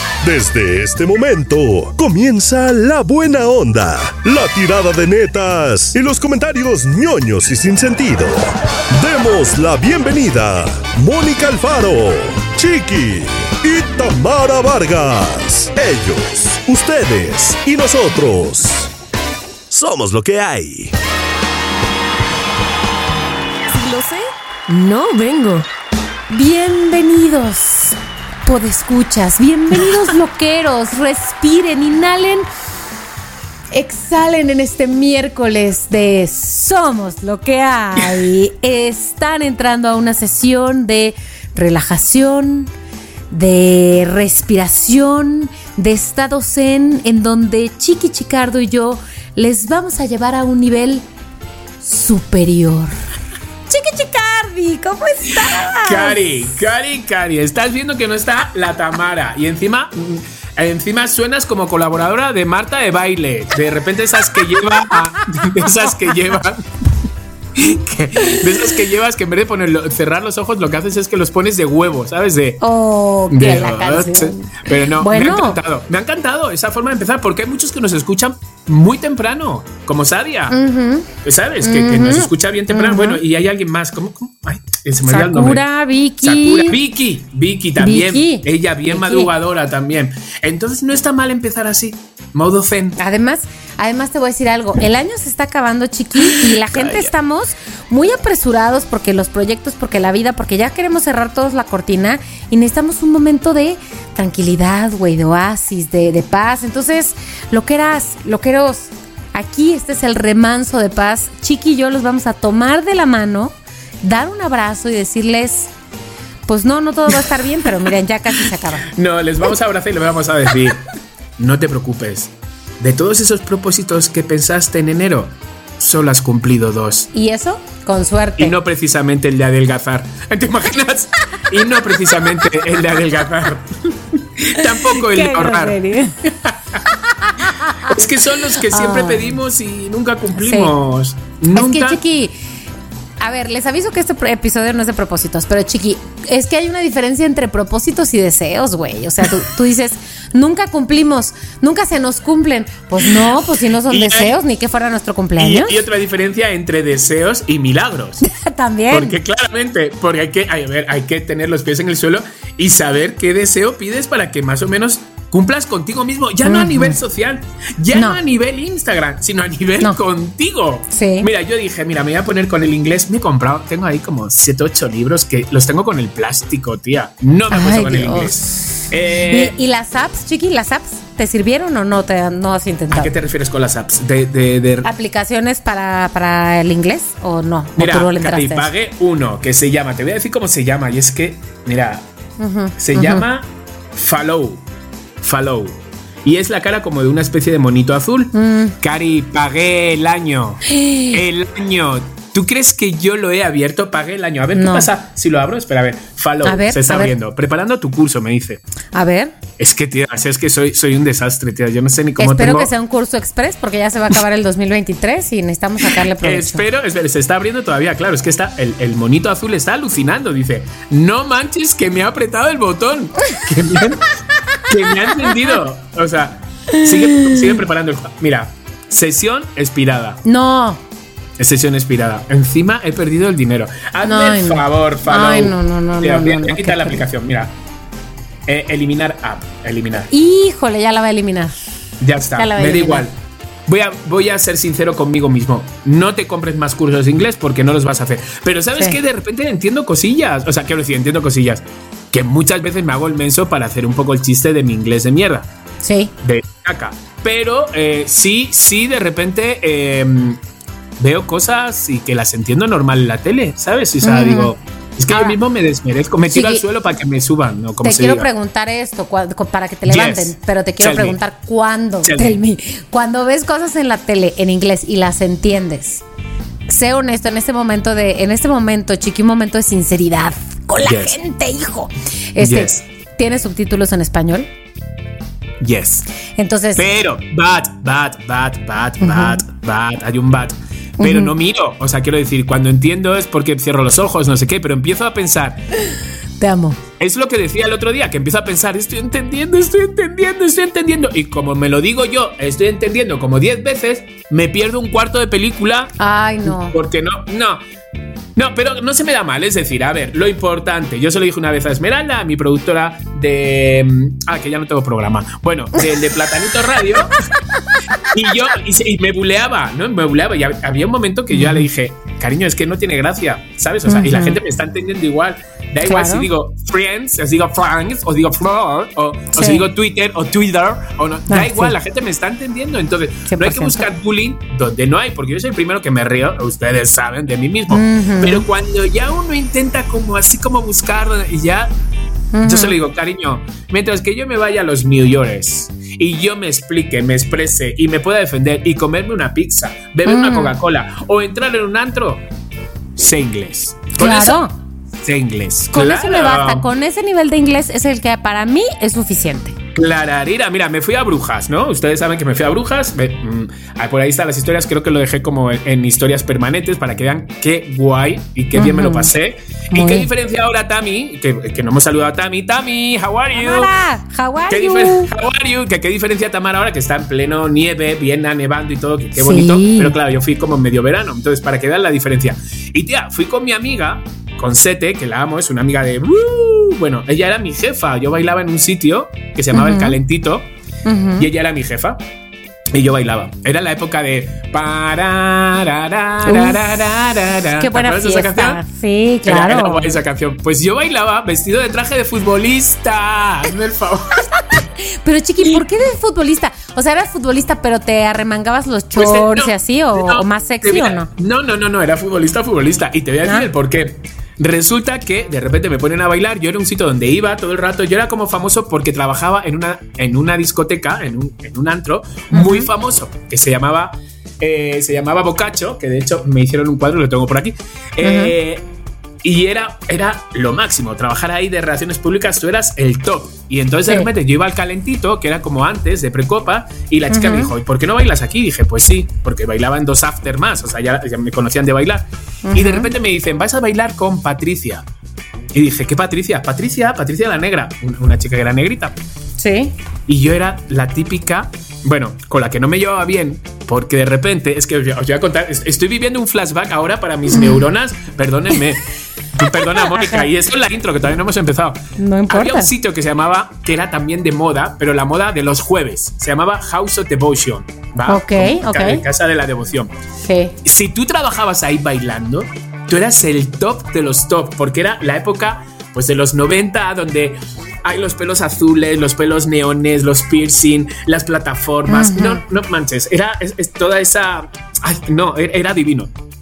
Desde este momento comienza la buena onda, la tirada de netas y los comentarios ñoños y sin sentido. Demos la bienvenida Mónica Alfaro, Chiqui y Tamara Vargas. Ellos, ustedes y nosotros. Somos lo que hay. No vengo. Bienvenidos, podescuchas. Bienvenidos, loqueros. Respiren, inhalen, exhalen en este miércoles de Somos lo que hay. Están entrando a una sesión de relajación, de respiración, de estado zen, en donde Chiqui Chicardo y yo les vamos a llevar a un nivel superior. Chiqui ¿cómo estás? Cari, Cari, Cari, estás viendo que no está la Tamara y encima mm, encima suenas como colaboradora de Marta de baile. De repente esas que lleva a- esas que llevan que- de esas que llevas que en vez de ponerlo, cerrar los ojos lo que haces es que los pones de huevo, ¿sabes? De Oh, de- la canción. Pero no, Bueno. me ha encantado. Me ha encantado esa forma de empezar porque hay muchos que nos escuchan muy temprano, como Sadia. ¿Sabes? Que, que nos escucha bien temprano. Bueno, y hay alguien más. ¿Cómo? cómo? Ay, se me. Sakura, Vicky. Sakura, Vicky, Vicky también. Vicky. Ella bien Vicky. madrugadora también. Entonces no está mal empezar así. Modo zen. Además, además te voy a decir algo. El año se está acabando, chiqui, y la gente Calla. estamos muy apresurados porque los proyectos, porque la vida, porque ya queremos cerrar todos la cortina y necesitamos un momento de tranquilidad, güey, de oasis, de, de paz. Entonces, loqueras, loqueros, aquí este es el remanso de paz. Chiqui y yo los vamos a tomar de la mano, dar un abrazo y decirles, pues no, no todo va a estar bien, pero miren, ya casi se acaba. No, les vamos a abrazar y les vamos a decir, no te preocupes. De todos esos propósitos que pensaste en enero, solo has cumplido dos. Y eso, con suerte. Y no precisamente el de adelgazar. ¿Te imaginas? Y no precisamente el de adelgazar. Tampoco el Qué de ahorrar. Es que son los que siempre Ah. pedimos y nunca cumplimos. Nunca. Es que, Chiqui, a ver, les aviso que este episodio no es de propósitos, pero Chiqui, es que hay una diferencia entre propósitos y deseos, güey. O sea, tú, tú dices, nunca cumplimos, nunca se nos cumplen. Pues no, pues si no son Y deseos, ni que fuera nuestro y, cumpleaños. y otra diferencia entre deseos y milagros. También. Porque claramente, porque hay que, hay, a ver, hay que tener los pies en el suelo y saber qué deseo pides para que más o menos cumplas contigo mismo, ya no a nivel social, ya no, No. a nivel Instagram, sino a nivel No. contigo. Sí. Mira, yo dije, mira, me voy a poner con el inglés, me he comprado, tengo ahí como 7, 8 libros que los tengo con el plástico, tía. No me he puesto con el Dios. inglés. Eh, ¿Y, y las apps, Chiqui, las apps te sirvieron o no te no has ¿A intentado? qué te refieres con las apps? De, de, de- ¿Aplicaciones para, para el inglés o no? ¿O Mira, le a eso? pagué uno que se llama, te voy a decir cómo se llama, y es que, mira, se llama Follow. Follow. Y es la cara como de una especie de monito azul. Mm. Cari, pagué el año. El año. ¿Tú crees que yo lo he abierto? Pagué el año. A ver, ¿qué pasa si lo abro? Espera, a ver. Follow. A ver, se está abriendo. Preparando tu curso, me dice. A ver, Es que, tía, es que soy, soy un desastre, tía. Yo no sé ni cómo espero tengo... que sea un curso express porque ya se va a acabar el 2023 y necesitamos sacarle provecho. Espero, espera, se está abriendo todavía, claro, es que está, el, el monito azul está alucinando, dice, no manches que me ha apretado el botón, que me, han- que me ha encendido. O sea, sigue, sigue preparando el... Mira, sesión expirada, No, sesión expirada. Encima he perdido el dinero. Hazme Ay, el no. favor, follow. Ay, no, no, no, Mira, no, voy a, quitar la aplicación, mira. Eh, eliminar app, eliminar. híjole, ya la va a eliminar. Ya está, Ya me da igual. Voy a, voy a ser sincero conmigo mismo. No te compres más cursos de inglés porque no los vas a hacer. Pero ¿sabes Sí. qué? De repente entiendo cosillas. O sea, quiero decir, entiendo cosillas. Que muchas veces me hago el menso para hacer un poco el chiste de mi inglés de mierda. Sí. De caca. Pero eh, sí, sí, de repente eh, veo cosas y que las entiendo normal en la tele, ¿sabes? O sea, digo, es que Ahora, yo mismo me desmerezco. Me tiro sí, al suelo para que me suban, ¿no? Como te se quiero diga. preguntar esto para que te Yes. levanten, pero te quiero Tell me. preguntar cuándo. Tell Tell me. me. Cuando ves cosas en la tele en inglés y las entiendes, sé honesto en este momento de, en este momento, chiqui, un momento de sinceridad con la gente, hijo. Este, Yes. ¿tiene subtítulos en español? Yes. Entonces, Pero, bad, bad, bad, bad, bad, bad, hay un bad. Pero no miro. O sea, quiero decir, cuando entiendo es porque cierro los ojos, no sé qué, pero empiezo a pensar. Te amo. Es lo que decía el otro día, que empiezo a pensar, estoy entendiendo, estoy entendiendo, estoy entendiendo. Y como me lo digo yo, estoy entendiendo como 10 veces, me pierdo un cuarto de película. Ay, no. Porque no, no. No, pero no se me da mal, es decir, a ver, lo importante, yo se lo dije una vez a Esmeralda, a mi productora de... mm, Ah, que ya no tengo programa. Bueno, del de Platanito Radio. y yo, y, me buleaba, ¿no? Me buleaba. Y hab- había un momento que yo ya le dije, cariño, es que no tiene gracia, ¿sabes? O sea, y la gente me está entendiendo igual. Da igual Claro. si digo friends, o si digo friends, o digo flor, o, o Sí. si digo Twitter, o Twitter, o no. Da Ah, igual, sí. la gente me está entendiendo. Entonces, no hay que 100%. buscar bullying donde no hay, porque yo soy el primero que me río, ustedes saben, de mí mismo. Ujú. Pero cuando ya uno intenta como así como buscar y ya yo se lo digo, cariño, mientras que yo me vaya a los New Yorkers y yo me explique, me exprese y me pueda defender y comerme una pizza, beber una Mm. Coca-Cola o entrar en un antro, sé inglés. Con Claro. eso, sé inglés. Con eso me Claro. basta. Con ese nivel de inglés es el que para mí es suficiente. Clararira, mira, me fui a Brujas, ¿no? Ustedes saben que me fui a Brujas. me- mm, ah, por ahí están las historias, creo que lo dejé como en, en historias permanentes para que vean qué guay y qué bien me lo pasé. Muy y qué bien. diferencia ahora, Tami, que, que no hemos saludado a Tami. Tami, how are you? Tamara, how are ¿Qué, you? how are you? ¿Qué, qué diferencia Tamara ahora que está en pleno nieve, Viena, nevando y todo, que qué Sí. bonito. Pero claro, yo fui como en medio verano, entonces para que vean la diferencia. Y tía, fui con mi amiga, con Sete, que la amo, es una amiga de... "Woo". Bueno, ella era mi jefa, yo bailaba en un sitio que se llamaba El. Calentito y ella era mi jefa. Y yo bailaba. Era la época de. Qué buena ¿Te acuerdas de esa fiesta. canción? Sí, Era- era claro. guay esa canción. Pues yo bailaba vestido de traje de futbolista. Hazme el favor. Pero chiqui, ¿por qué de futbolista? O sea, eras futbolista, pero te arremangabas los Pues, eh, shorts no, y así, o, no, o más sexy mira, o no. No, no, no, no, era futbolista, futbolista. Y te voy a decir Ah. el por qué. Resulta que de repente me ponen a bailar. Yo era un sitio donde iba todo el rato. Yo era como famoso porque trabajaba en una, en una discoteca, en un, en un antro muy famoso que se llamaba. eh, se llamaba Bocacho, que de hecho me hicieron un cuadro, lo tengo por aquí. Eh, Y era, era lo máximo, trabajar ahí de relaciones públicas, tú eras el top. Y entonces de Sí. repente yo iba al calentito, que era como antes, de precopa, y la chica me dijo, ¿y por qué no bailas aquí? Y dije, pues sí, porque bailaba en dos after más, o sea, ya, ya me conocían de bailar. Y de repente me dicen, vas a bailar con Patricia. Y dije, ¿qué Patricia? Patricia, Patricia la negra, una- chica que era negrita. Sí. Y yo era la típica, bueno, con la que no me llevaba bien, porque de repente, es que os voy a contar, es- estoy viviendo un flashback ahora para mis neuronas, perdónenme. Perdona, Mónica, y eso es la intro que todavía no hemos empezado. No importa. Había un sitio que se llamaba, que era también de moda, pero la moda de los jueves. Se llamaba House of Devotion. ¿va? Ok, Como ok. ca- Casa de la devoción. Sí. Si tú trabajabas ahí bailando, tú eras el top de los top, porque era la época pues de los 90 donde hay los pelos azules, los pelos neones, los piercing, las plataformas. Ujú. No, no manches, era es, es toda esa ay, no, era, era divino.